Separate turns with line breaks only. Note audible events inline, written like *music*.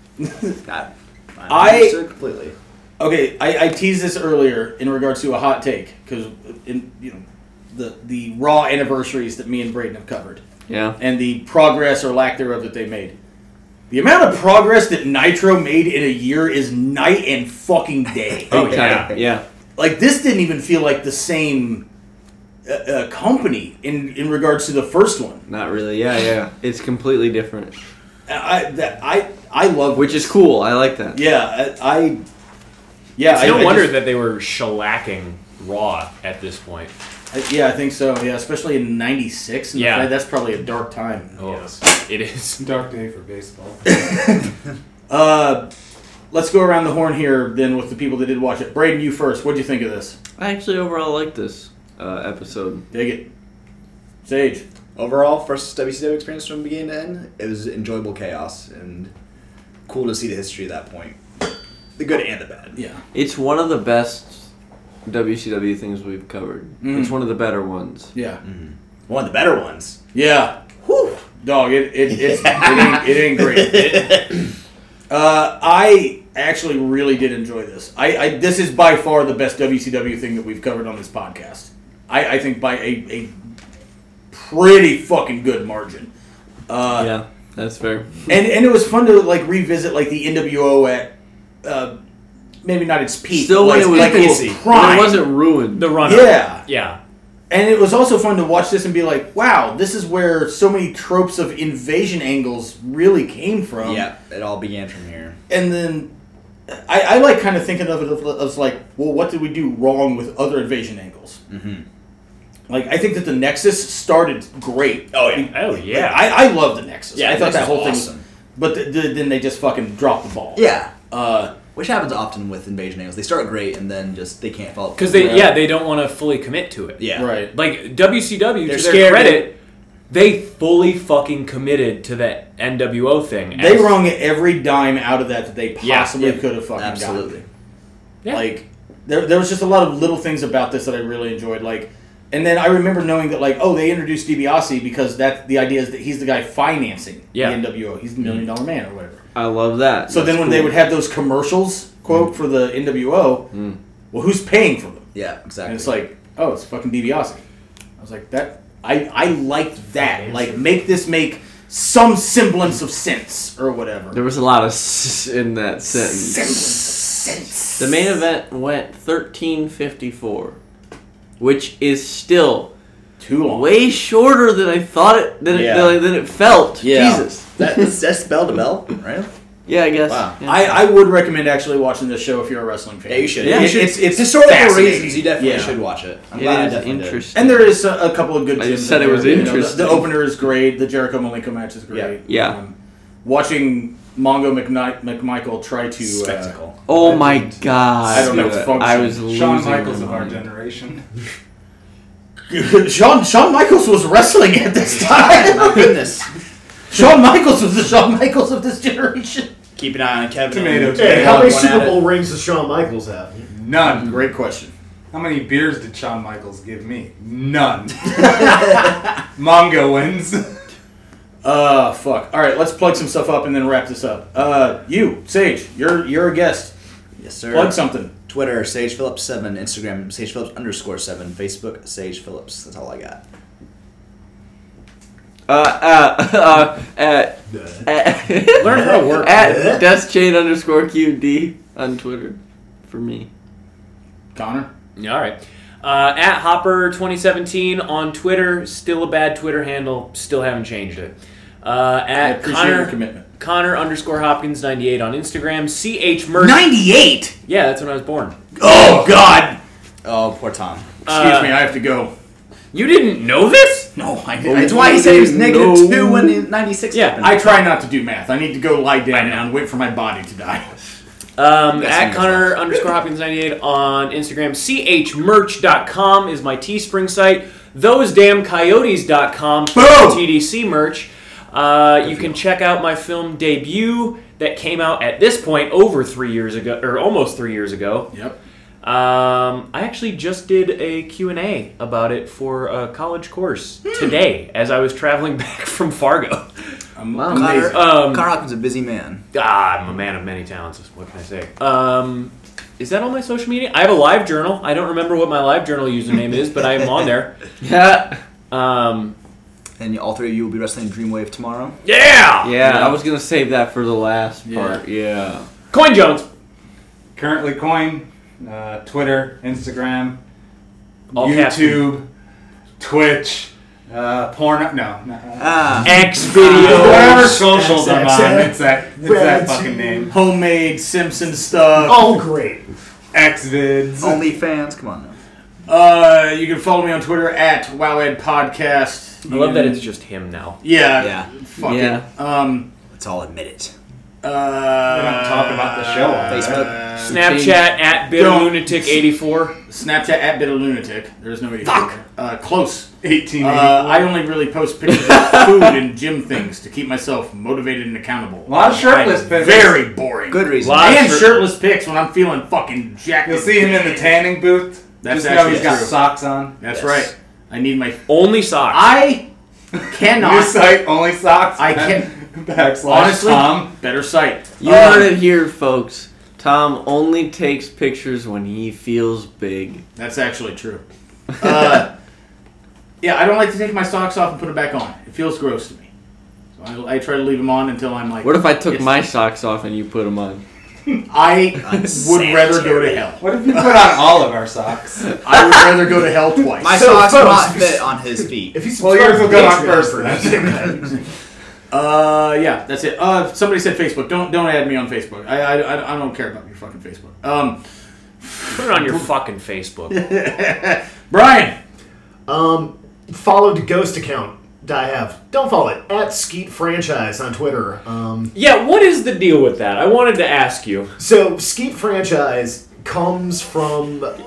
God,
I-
I understood completely.
Okay, I, I teased this earlier in regards to a hot take because in you know the the Raw anniversaries that me and Braden have covered.
Yeah.
and the progress or lack thereof that they made. The amount of progress that Nitro made in a year is night and fucking day.
Big time. Oh, Yeah.
Like this didn't even feel like the same uh, uh, company in in regards to the first one.
Not really. Yeah, yeah. It's completely different,
I that I I love
which is cool. I like that.
yeah I, I yeah
It's
I,
no
I
wonder
just-
that they were shellacking Raw at this point.
I- yeah I think so yeah especially in '96
Yeah.
yeah that's probably a dark time.
Yes, Oh, it is. *laughs*
Dark day for baseball.
Uh, let's go around the horn here then with the people that did watch it. Braden, you first. What'd you think of this?
I actually overall like this uh, episode.
Dig it. Sage.
Overall, first WCW experience from beginning to end, it was enjoyable chaos and cool to see the history at that point. The good and the bad.
Yeah.
It's one of the best WCW things we've covered.
Mhm.
It's one of the better ones.
Yeah.
One of the better ones.
Yeah. Whew. Dog, it, it, it's, it, ain't, it ain't
*laughs*
great.
*laughs*
uh, I actually really did enjoy this. I, I This is by far the best WCW thing that we've covered on this podcast. I, I think by a, a pretty fucking good margin. Uh,
yeah, that's fair.
and and it was fun to like revisit like the NWO at uh, maybe not its peak,
Still
but,
when
like,
it was
like its
cool.
prime.
It wasn't ruined.
The runner.
yeah,
Yeah.
and it was also fun to watch this and be like, wow, this is where so many tropes
Um,
of invasion angles really came from.
yeah, it all began from here.
and then I, I like kind of thinking of it of- as like, well, what did we do wrong with other invasion angles? Mm-hmm. Like, I think that the Nexus started great.
Oh, yeah.
Oh yeah.
I, I love the Nexus.
Yeah,
I thought
the
that whole
Nexus is
thing.
awesome.
Was, but th- th- then they just fucking dropped the ball.
Yeah.
Uh,
Which happens often with invasion angles. They start great and then just they can't follow.
Because they yeah. they don't want to fully commit to it.
Yeah.
Right.
Like WCW
They're
to their
scared
credit, they fully fucking committed to that NWO thing.
They
As-
wrung every dime out of that that they
Yeah,
possibly
yeah,
could have fucking gotten.
Absolutely.
Yeah.
Like there, there was just a lot of little things about this that I really enjoyed. Like, and then I remember knowing that like, oh, they introduced DiBiase because that the idea is that he's the guy financing
Yeah. Mm.
the NWO. He's the million dollar man or whatever.
I love that.
So then when they would have those commercials
Mm.
quote for the NWO,
Mm.
well, who's paying for them?
Yeah, exactly.
And it's like, oh, it's fucking DiBiase. I was like, that. I I liked that. Like, make this make some semblance of sense or whatever.
there was a lot of s- in that sentence.
sense.
The main event went thirteen fifty four, which is still
Too long.
way shorter than I thought it than
Yeah.
it, than it felt.
Yeah.
Jesus.
that, that's, that's bell to bell, right?
Yeah, I guess.
Wow.
Yeah.
I, I would recommend actually watching this show if you're a wrestling fan.
Yeah, you should.
Yeah,
you
It-
should.
It's, it's
historical
fascinating.
reasons. You definitely
Yeah.
should watch it. I'm
It
glad I
is
definitely did.
interesting.
And there is a, a couple of good.
I
gems
just said
in
it was
there, you know, the- the,
interesting.
opener is great. The Jericho Malenko match is great.
Yeah. Yeah.
Um, watching Mongo McKnight, McMichael try to uh,
Spectacle.
oh my god.
I don't know, function.
I was losing
Shawn
my
Michaels of our
mind.
generation.
*laughs* Shawn Shawn Michaels was wrestling at this
*laughs* My
time. *laughs*
goodness.
Shawn Michaels was the Shawn Michaels of this generation.
Keep an eye on Kevin.
Tomato,
Owens.
tomato.
Hey, how many
One at
Super
it.
Bowl rings does Shawn Michaels have?
None.
Great question.
How many beers did Shawn Michaels give me? None. Mongo wins.
Uh, fuck. All right, let's plug some stuff up and then wrap this up. Uh, you Sage, you're you're a guest.
Yes, sir.
Plug something.
Twitter, Sage Phillips seven. Instagram, Sage Phillips underscore seven. Facebook, Sage Phillips. That's all I got.
Uh, uh, uh, at, at, *laughs*
learn how to work.
at dustchain underscore QD on Twitter for me. *laughs*
Connor.
Yeah, all right. Uh, at Hopper 2017 on Twitter, still a bad Twitter handle. Still haven't changed it. Uh,
I
at
appreciate your
Connor,
commitment.
Connor underscore Hopkins 98 on Instagram. CH Merch.
Ninety-eight.
Yeah, that's when I was born.
Oh
Uh,
God!
Oh, poor Tom.
Excuse
Uh,
me, I have to go.
You didn't know this?
No, I
That's
didn't.
why he said he was negative
oh, No.
two when in '96
Yeah,
happened.
I try not to do math. I need to go lie down now and wait for my body to
*laughs*
die.
Um,
That's
at
me,
Connor underscore Hopkins 98 on Instagram. CHmerch.com is my Teespring site. ThoseDamnCoyotes.com for
Boom!
TDC merch. Uh, you can check out my film debut that came out at this point over three years ago, or almost three years ago.
Yep.
Um, I actually just did a Q&A about it for a college course
Hmm.
today as I was traveling *laughs* back from Fargo.
I'm
Wow.
Connor,
amazing.
Um,
Connor Hopkins is a busy man.
Ah, I'm a man of many talents. What can I say? Um, is that on my social media? I have a live journal. I don't remember what my live journal username is, but I am on there.
Yeah.
Um,
And all three of you will be wrestling Dreamwave tomorrow.
yeah.
Yeah, uh, I was gonna save that for the last part. Yeah.
Coin Jones.
Currently coin, uh, Twitter, Instagram,
All caps.
YouTube, Twitch, uh, porn. No, no.
Ah.
X
whatever
video.
socials I'm
X,
on,
X,
it's that it's
Red
that fucking
Team.
name.
Homemade Simpson stuff.
Oh, great.
Xvids.
Only fans, come on now.
Uh, you can follow me on Twitter at WowEd Podcast.
I love that it's just him now.
Yeah.
Yeah.
Fuck
Yeah.
it. Um.
Let's all admit it.
Uh,
don't talk about the show
*laughs*
on
Facebook.
Snapchat at bitterlunatic84.
Snapchat at Bit of Lunatic. There's no Fuck. Uh, close.
Eighteen.
Uh, I only really
*laughs*
post pictures of food and gym things to keep myself motivated and accountable.
A lot of shirtless
I'm
pictures.
Very boring.
Good reason.
Lot-
and
shirt-
shirtless pics when I'm feeling fucking jacked.
You'll see him in the tanning booth.
That's
Just know
actually
he's got
true.
socks on.
That's
Yes.
right. I need
*laughs*
my.
Only socks.
I
New
cannot.
site, only socks.
I can-
*laughs* backslash
honestly,
Tom.
better site.
You
Uh,
heard it here, folks. Tom only takes pictures when he feels big.
That's actually true.
*laughs*
Uh, yeah, I don't like to take my socks off and put them back on. It feels gross to me. So I, I try to leave them on until I'm like.
What if I took
Yes.
my socks off and you put them on?
I would rather go to
*laughs*
hell.
What if you put on all of our socks?
I would rather go to hell twice.
My
So
socks will
folks- *laughs*
not fit on his feet.
If you
Well,
subscribe
yours will
to
go on
Patreon
first.
first.
Uh, yeah, that's it. Uh, somebody said Facebook. Don't don't add me on Facebook. I I, I, I don't care about your fucking Facebook. Um,
Put it on your fucking Facebook.
Brian.
Um, followed Ghost account that I have. Don't follow it at Skeet Franchise on Twitter. Um,
yeah, what is the deal with that? I wanted to ask you.
so Skeet Franchise comes from